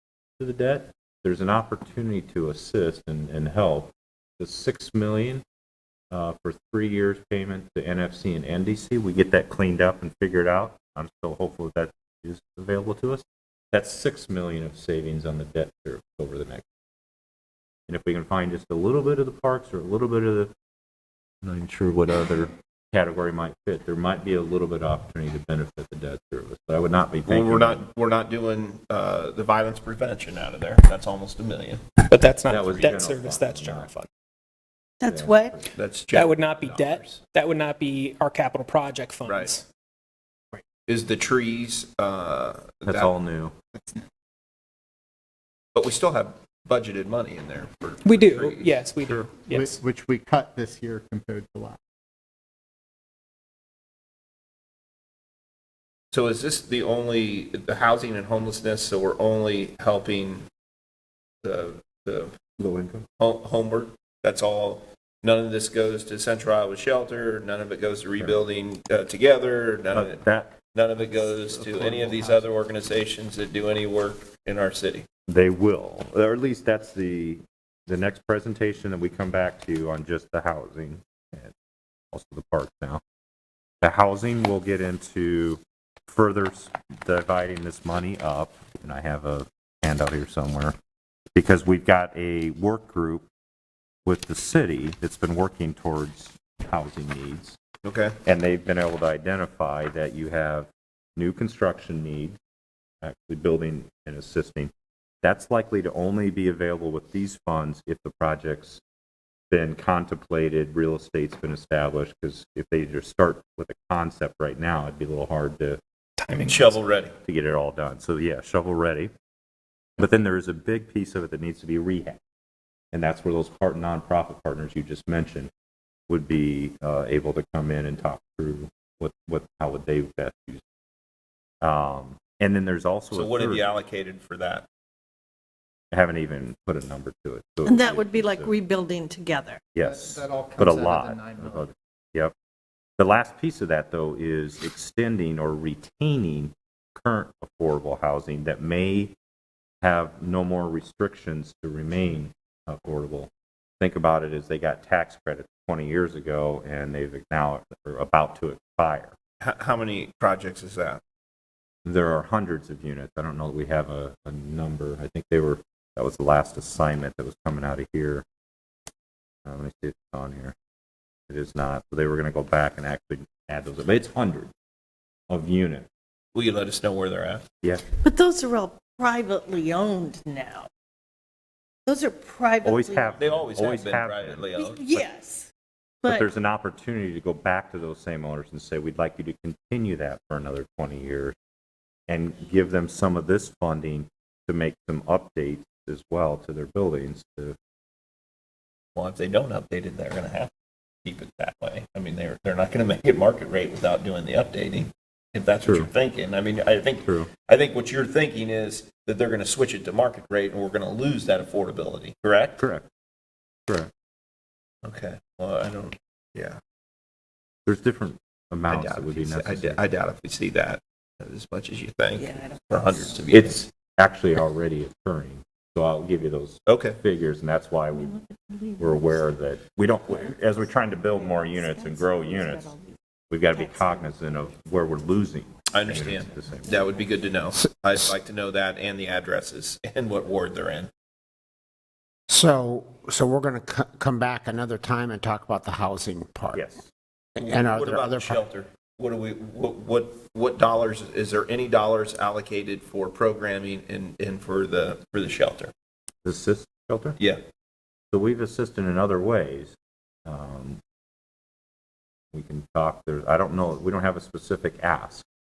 to the debt. There's an opportunity to assist and, and help. The six million, uh, for three years payment to NFC and NDC, we get that cleaned up and figured out. I'm still hopeful that that is available to us. That's six million of savings on the debt service over the next. And if we can find just a little bit of the parks or a little bit of the, I'm not even sure what other category might fit, there might be a little bit of opportunity to benefit the debt service. But I would not be Well, thinking. we're not, we're not doing uh, the violence prevention out of there. That's almost a million. But that's not That was debt general service, fund, that's general not- fund. That's Yeah. what? That's. That would not be debt. dollars. That would not be our capital project funds. Right. Is the trees, uh, That's that- all new. But we still have budgeted money in there for. We for do. trees. Yes, we do. whi- Yes. Which we cut this year compared to last. So is this the only, the housing and homelessness, so we're only helping the, the Low income? ho- homeward? That's all? None of this goes to Central Iowa Shelter, none of it goes to Rebuilding uh, Together, none of it, That, none of it goes to any of these other organizations that do any work in our city? they will, or at least that's the, the next presentation that we come back to on just the housing and also the parks now. The housing will get into further s- dividing this money up, and I have a handout here somewhere, because we've got a work group with the city that's been working towards housing needs. Okay. And they've been able to identify that you have new construction needs, actually building and assisting. That's likely to only be available with these funds if the project's been contemplated, real estate's been established, because if they just start with a concept right now, it'd be a little hard to Timing. Shovel ready. to get it all done. So yeah, shovel ready. But then there is a big piece of it that needs to be rehab. And that's where those part nonprofit partners you just mentioned would be uh, able to come in and talk through what, what how would they best use. it. Um, and then there's also So a what have third- you allocated for that? I haven't even put a number to it. So it And that would be like so- rebuilding together. yes, That- that all but comes out a of the lot. nine of million. it. Yep. The last piece of that though is extending or retaining current affordable housing that may have no more restrictions to remain affordable. Think about it as they got tax credits 20 years ago and they've now are about to expire. How, how many projects is that? There are hundreds of units. I don't know that we have a, a number. I think they were, that was the last assignment that was coming out of here. Uh, let me see if it's on here. It is not. So they were going to go back and actually add those up. It's hundreds of units. Will you let us know where they're at? Yeah. But those are all privately owned now. Those are privately. Always have. They always have Always been have been. privately owned. owned. Yes, But but there's an opportunity to go back to those same owners and say, we'd like you to continue that for another 20 years and give them some of this funding to make some updates as well to their buildings to Well, if they don't update it, they're gonna have to keep it that way. I mean, they're, they're not gonna make it market rate without doing the updating, if that's what True. you're thinking. I mean, I think, True. I think what you're thinking is that they're gonna switch it to market rate and we're gonna lose that affordability, correct? Correct. Correct. Okay, well, I don't, yeah. There's different I amounts doubt that if would you be see- I d- necessary. I doubt if we see that as much as you think, Yeah, I don't- for hundreds of years. It's actually already occurring, so I'll give you those Okay, figures, and that's why we, we're aware that we don't, as we're trying to build more units and grow units, we've got to be cognizant of where we're losing. I understand. units at the same- That would be good to know. I'd like to know that and the addresses and what ward they're in. So, so we're going to come back another time and talk about the housing part? Yes. And are What there about other? the par- shelter? What do we, what, what, what dollars, is there any dollars allocated for programming and, and for the, for the shelter? Assist shelter? Yeah. So we've assisted in other ways. Um, We can talk, there, I don't know, we don't have a specific ask.